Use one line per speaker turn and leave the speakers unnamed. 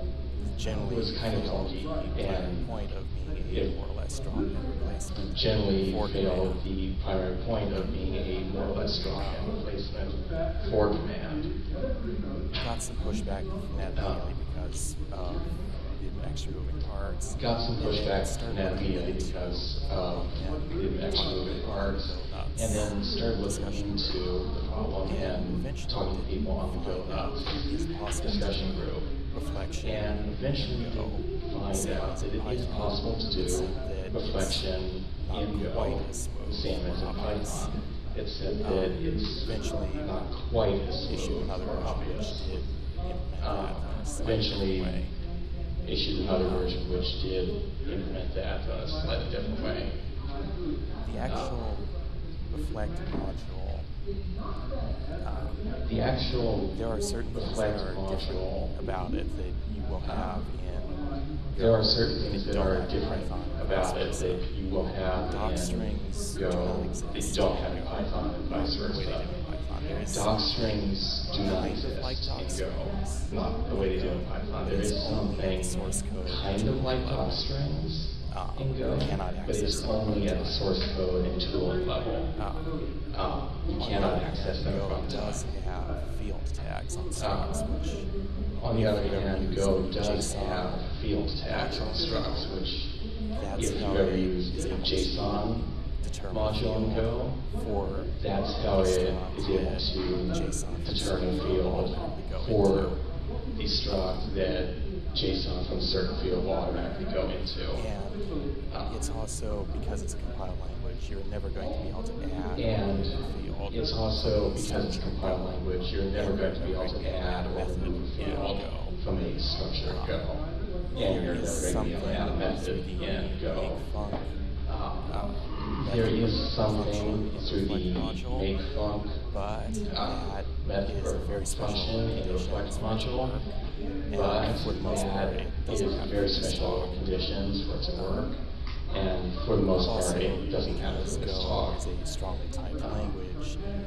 generally
was kind of
failed the
and
point of being a more or less strong hand replacement.
generally failed the primary point of being a more or less strong hand replacement for command.
Got some pushback from that immediately uh-huh. because of the extra moving parts.
Got some pushback from that immediately because of the extra moving parts, and then started looking to the problem and talking to people on the Go Nuts
to
discussion group.
Reflection
And eventually
in Go.
did find out
in
that it is possible to do reflection in Go,
quite as smooth
same as in. Python. It said
Um,
that it's
eventually
not quite as
issued
smooth
another
for
which
obvious.
did
Um,
that in a slightly
eventually
way.
issued another version which did implement that in a slightly different way.
The actual reflect module, um,
The actual
there are certain things that are different about it that you will have in.
there are certain things that are different about it that you will have
Doc
in
strings
Go that don't have in Python and vice
the way they do
versa.
in Python. There is
Doc strings do not exist
like
in Go, not the way they do in Python. There is something
source code
kind of like doc strings
Um,
Go,
you
but it's
them
only at the source code and tooling level.
Um,
Um, you cannot access them
Go
from
does
Doc.
have field tags on
Uh,
strings, which
On the other hand, Go does have field tags on structs, which
That's
if
how
you've ever used a JSON module in Go,
for
that's how it is able to
JSON
determine field for
into.
the struct that JSON from a certain field will automatically go into.
And
Uh,
it's also because it's a compiled language, you're never going to be able to add
And
field.
it's also because it's a compiled language, you're never going to be able to add or remove a field from a structure Go. And
There
you're
is
never going to be able to add a method
through the
in Go. Um,
uh,
There is something
in
through the make func
but
uh,
that
method
is a very special
function in the
condition.
Reflect
for it to
module,
work. And
but
for the most part, it doesn't have
very special conditions for it to work. And for the most part, it doesn't have to
Go is a strongly typed language,